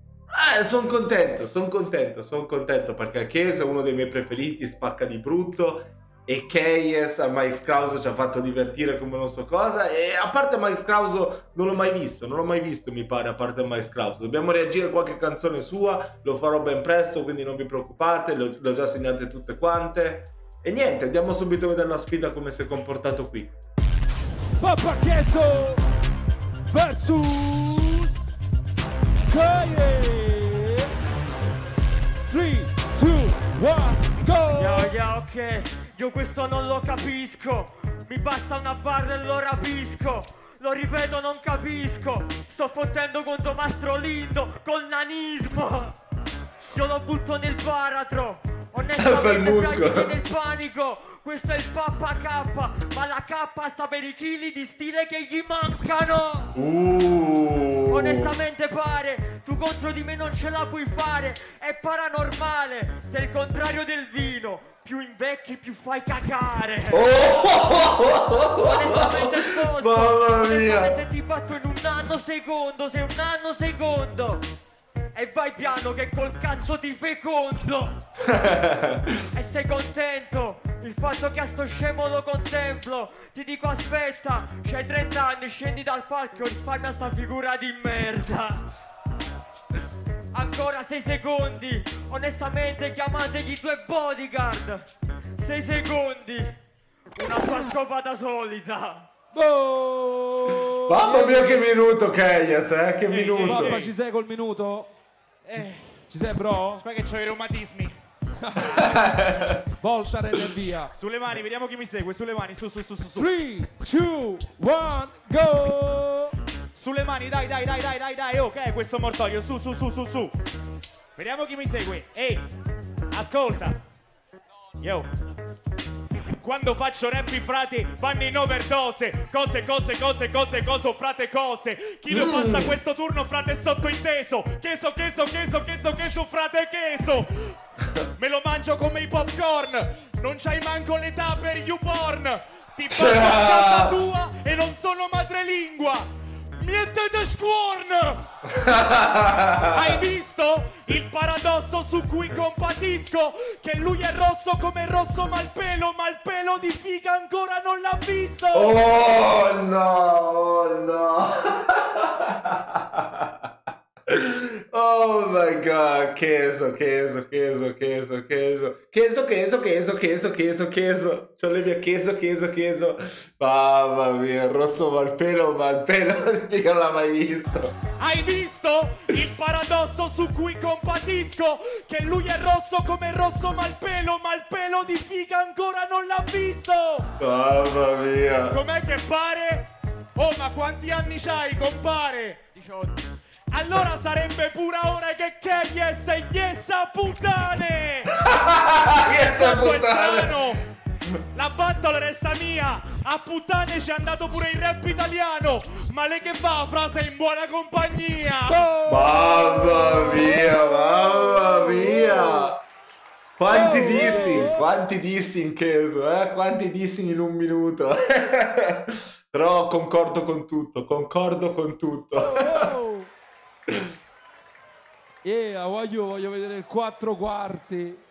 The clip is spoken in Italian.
Ah, sono contento, sono contento, sono contento perché Keso è uno dei miei preferiti, spacca di brutto e Keyes a Mike Krause ci ha fatto divertire come non so cosa. E a parte Mike Krause non l'ho mai visto, non l'ho mai visto mi pare a parte Mike Krause. Dobbiamo reagire a qualche canzone sua lo farò ben presto quindi non vi preoccupate le ho già segnate tutte quante. E niente andiamo subito a vedere la sfida come si è comportato qui. Papa Queso versus Kayes 3, 2, 1, go! Yo, yo, ok, io questo non lo capisco. Mi basta una barra e lo rapisco. Lo ripeto, non capisco. Sto fottendo contro Mastro Lindo col nanismo. Io lo butto nel baratro. Per Onestamente piangi nel panico. Questo è il Papa K, ma la K sta per i chili di stile che gli mancano. uh. Onestamente pare, tu contro di me non ce la puoi fare, è paranormale, sei il contrario del vino, più invecchi più fai cagare. Onestamente ascolta, Mamma mia. onestamente ti batto in un nanosecondo, sei un nanosecondo. E vai piano che col cazzo ti fecondo E sei contento Il fatto che a sto scemo lo contemplo. Ti dico aspetta C'hai 30 anni scendi dal palco Risparmia sta figura di merda. Ancora 6 secondi Onestamente chiamategli due bodyguard. 6 secondi Una sua scopata solita. Go! Mamma mia che minuto Keyes eh che minuto. Papà ci sei col minuto? Eh, Ci sei bro? aspetta che c'ho i reumatismi. Volta e via Sulle mani, vediamo chi mi segue. Sulle mani, su, su, su, su, su. 3, 2, 1, go! Sulle mani, dai, dai, dai, dai, dai, dai. Ok, questo mortorio. Su, su, su, su, su. Vediamo chi mi segue. Ehi, ascolta. Yo. Quando faccio rap i frati vanno in overdose. Cose, cose, cose, cose, cose, frate, cose. Chi lo passa questo turno, frate, è sottointeso. Cheso, cheso, cheso, cheso, cheso, frate, cheso Me lo mangio come i popcorn. Non c'hai manco l'età per YouPorn. Ti porto a casa tua e non sono madrelingua. Niente di squorn! Hai visto il paradosso su cui compatisco? Che lui è rosso come rosso malpelo, ma il pelo di figa ancora non l'ha visto! Oh no, oh no. Oh my god, queso, queso, queso, queso, queso. Queso, queso, queso, queso, queso, queso. C'ho le mie queso, queso, queso. Mamma mia, rosso malpelo, malpelo, io non l'ho mai visto. Hai visto il paradosso su cui compatisco? Che lui è rosso come rosso malpelo, ma il pelo di figa ancora non l'ha visto! Mamma mia. Com'è che pare? Oh, ma quanti anni c'hai, compare? 18. Allora sarebbe pura ora che Keyes e Yesa puttane! Che è puttana. strano! La battle resta mia! A puttane ci è andato pure il rap italiano! Ma lei che va, frase in buona compagnia! Mamma mia, mamma mia. Quanti dissing, quanti dissing Keso, eh? Quanti dissing in un minuto. Però concordo con tutto, concordo con tutto. Yeah, voglio, voglio vedere il 4 quarti.